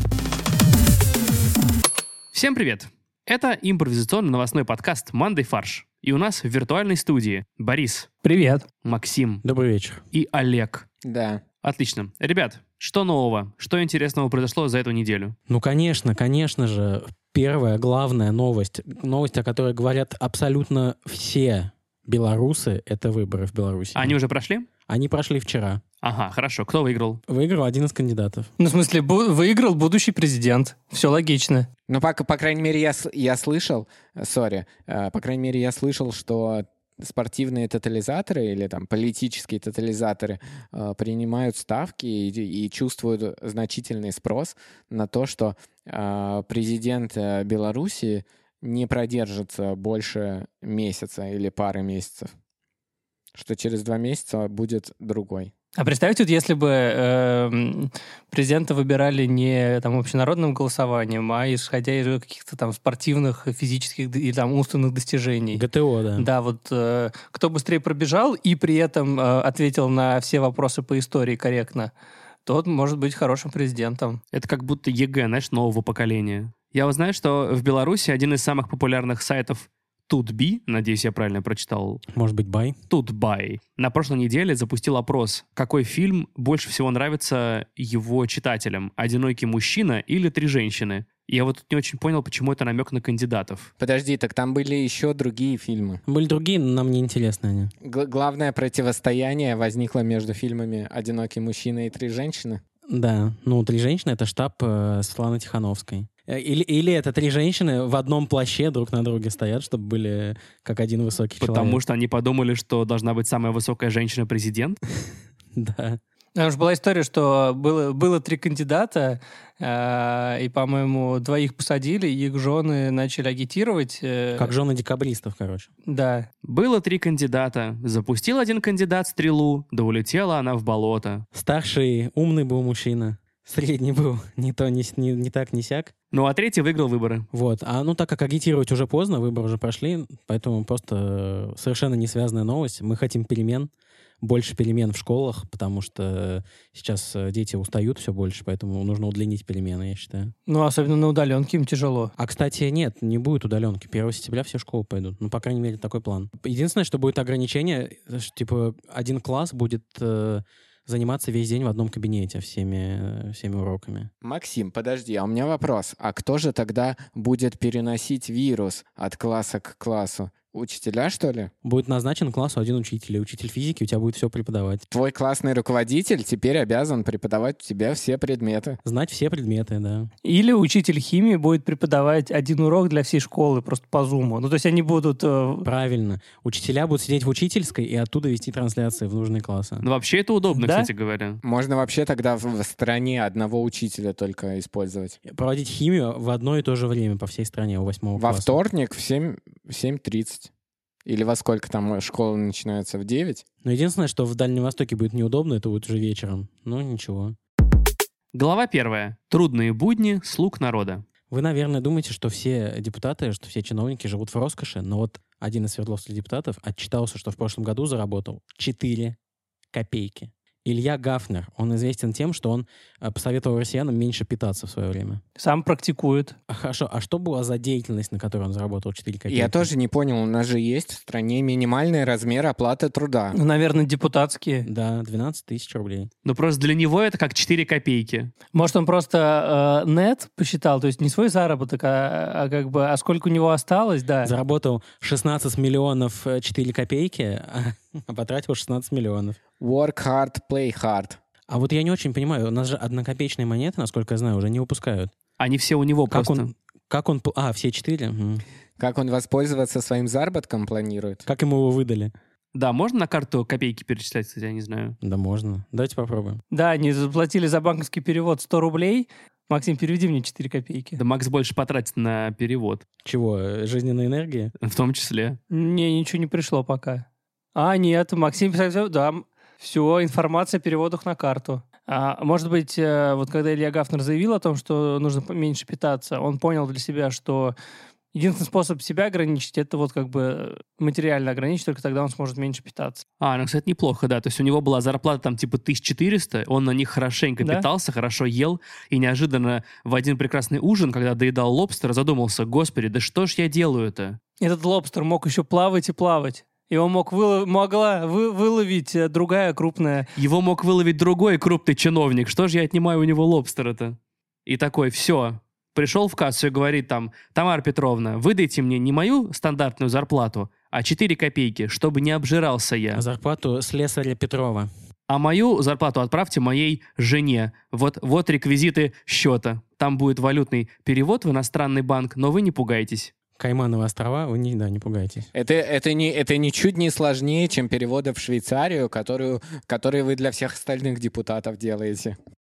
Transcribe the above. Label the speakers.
Speaker 1: Всем привет! Это импровизационно-новостной подкаст «Мандай фарш». И у нас в виртуальной студии Борис,
Speaker 2: Привет.
Speaker 1: Максим
Speaker 2: Добрый вечер.
Speaker 1: и Олег.
Speaker 3: Да.
Speaker 1: Отлично. Ребят, что нового? Что интересного произошло за эту неделю?
Speaker 2: Ну, конечно, конечно же, первая главная новость, новость, о которой говорят абсолютно все белорусы, это выборы в Беларуси.
Speaker 1: Они уже прошли?
Speaker 2: Они прошли вчера.
Speaker 1: Ага, хорошо. Кто выиграл?
Speaker 2: Выиграл один из кандидатов.
Speaker 4: Ну, в смысле, бу- выиграл будущий президент. Все логично.
Speaker 3: Ну, по, по крайней мере, я, с- я слышал, э, сори, э, по крайней мере, я слышал, что спортивные тотализаторы или там политические тотализаторы э, принимают ставки и, и чувствуют значительный спрос на то, что э, президент э, Беларуси не продержится больше месяца или пары месяцев, что через два месяца будет другой.
Speaker 4: А представьте, вот если бы эм, президента выбирали не там общенародным голосованием, а исходя из каких-то там спортивных, физических д- и там умственных достижений.
Speaker 2: ГТО, да.
Speaker 4: Да, вот э, кто быстрее пробежал и при этом э, ответил на все вопросы по истории корректно, тот может быть хорошим президентом.
Speaker 1: Это как будто ЕГЭ, знаешь, нового поколения. Я вот знаю, что в Беларуси один из самых популярных сайтов Тутби, надеюсь, я правильно прочитал,
Speaker 2: Может быть, бай?
Speaker 1: Тутбай, на прошлой неделе запустил опрос, какой фильм больше всего нравится его читателям, «Одинокий мужчина» или «Три женщины». Я вот тут не очень понял, почему это намек на кандидатов.
Speaker 3: Подожди, так там были еще другие фильмы.
Speaker 2: Были другие, но нам не интересны они.
Speaker 3: Г- главное противостояние возникло между фильмами «Одинокий мужчина» и «Три женщины».
Speaker 2: Да, ну «Три женщины» — это штаб э, Светланы Тихановской. Э, Или, или это три женщины в одном плаще друг на друге стоят, чтобы были как один высокий
Speaker 1: Потому
Speaker 2: человек.
Speaker 1: что они подумали, что должна быть самая высокая женщина-президент.
Speaker 2: Да.
Speaker 4: Потому что была история, что было, было три кандидата, э, и, по-моему, двоих посадили, и их жены начали агитировать. э,
Speaker 2: Как жены декабристов, короче.
Speaker 4: Да.
Speaker 1: Было три кандидата. Запустил один кандидат стрелу, да улетела она в болото.
Speaker 2: Старший умный был мужчина, средний был не то, не, с- не- не так, не сяк.
Speaker 1: Ну а третий выиграл выборы.
Speaker 2: Вот. А ну так как агитировать уже поздно, выборы уже прошли, поэтому просто э, совершенно не связанная новость. Мы хотим перемен, больше перемен в школах, потому что сейчас э, дети устают все больше, поэтому нужно удлинить перемены, я считаю.
Speaker 4: Ну, особенно на удаленке им тяжело.
Speaker 2: А, кстати, нет, не будет удаленки. 1 сентября все школы пойдут. Ну, по крайней мере, такой план. Единственное, что будет ограничение, что, типа, один класс будет э, заниматься весь день в одном кабинете всеми, э, всеми уроками.
Speaker 3: Максим, подожди, а у меня вопрос. А кто же тогда будет переносить вирус от класса к классу? Учителя, что ли?
Speaker 2: Будет назначен классу один учитель, и учитель физики у тебя будет все преподавать.
Speaker 3: Твой классный руководитель теперь обязан преподавать у тебя все предметы.
Speaker 2: Знать все предметы, да.
Speaker 4: Или учитель химии будет преподавать один урок для всей школы просто по зуму. Ну, то есть они будут... э,
Speaker 2: Правильно. Учителя будут сидеть в учительской и оттуда вести трансляции в нужные классы.
Speaker 1: Ну вообще это удобно,
Speaker 4: Да?
Speaker 1: кстати говоря.
Speaker 3: Можно вообще тогда в, в стране одного учителя только использовать.
Speaker 2: Проводить химию в одно и то же время по всей стране у восьмого
Speaker 3: Во
Speaker 2: класса.
Speaker 3: вторник в 7, в 7.30. Или во сколько там школа начинается? В 9?
Speaker 2: Но единственное, что в Дальнем Востоке будет неудобно, это будет уже вечером. Ну, ничего.
Speaker 1: Глава первая. Трудные будни слуг народа.
Speaker 2: Вы, наверное, думаете, что все депутаты, что все чиновники живут в роскоши, но вот один из свердловских депутатов отчитался, что в прошлом году заработал 4 копейки. Илья Гафнер, он известен тем, что он э, посоветовал россиянам меньше питаться в свое время.
Speaker 4: Сам практикуют.
Speaker 2: А Хорошо, а что была за деятельность, на которой он заработал 4 копейки?
Speaker 3: Я тоже не понял, у нас же есть в стране минимальный размер оплаты труда.
Speaker 4: Ну, наверное, депутатские.
Speaker 2: Да, 12 тысяч рублей.
Speaker 1: Ну просто для него это как 4 копейки.
Speaker 4: Может, он просто э, нет посчитал, то есть не свой заработок, а, а как бы, а сколько у него осталось, да.
Speaker 2: Заработал 16 миллионов э, 4 копейки, а а потратил 16 миллионов.
Speaker 3: Work hard, play hard.
Speaker 2: А вот я не очень понимаю, у нас же однокопеечные монеты, насколько я знаю, уже не выпускают.
Speaker 1: Они все у него
Speaker 2: Как
Speaker 1: просто.
Speaker 2: он... Как он... пл- А, все четыре? Мгм.
Speaker 3: Как он воспользоваться своим заработком планирует?
Speaker 2: Как ему его выдали?
Speaker 1: Да, можно на карту копейки перечислять, кстати, я не знаю.
Speaker 2: Да можно. Давайте попробуем.
Speaker 4: Да, они заплатили за банковский перевод 100 рублей. Максим, переведи мне 4 копейки.
Speaker 1: Да Макс больше потратит на перевод,
Speaker 2: Чего? э, Жизненная энергия?
Speaker 1: в том числе.
Speaker 4: Мне ничего не пришло пока. А, нет, Максим, писал, да, все, информация о переводах на карту. А, может быть, э, вот когда Илья Гафнер заявил о том, что нужно меньше питаться, он понял для себя, что Единственный способ себя ограничить, это вот как бы э, материально ограничить, только тогда он сможет меньше питаться.
Speaker 1: А, ну, кстати, неплохо, да. То есть у него была зарплата там типа 1400, он на них хорошенько
Speaker 4: Да.
Speaker 1: питался, хорошо ел, и неожиданно в один прекрасный ужин, когда доедал лобстера, задумался, господи, да что ж я делаю-то?
Speaker 4: Этот лобстер мог еще плавать и плавать. Его мог выло- могла вы- выловить э, другая крупная.
Speaker 1: Его мог выловить другой крупный чиновник, что же я отнимаю у него лобстера-то? И такой, все, пришел в кассу и говорит там, Тамара Петровна, выдайте мне не мою стандартную зарплату, а 4 копейки, чтобы не обжирался я.
Speaker 2: Зарплату слесаря Петрова.
Speaker 1: а мою зарплату отправьте моей жене. Вот, вот реквизиты счета. Там будет валютный перевод в иностранный банк, но вы не пугайтесь.
Speaker 2: Каймановы острова, вы не, да, не пугайтесь.
Speaker 3: Это, это, не, это ничуть не сложнее, чем переводы в Швейцарию, которую, которые вы для всех остальных депутатов делаете.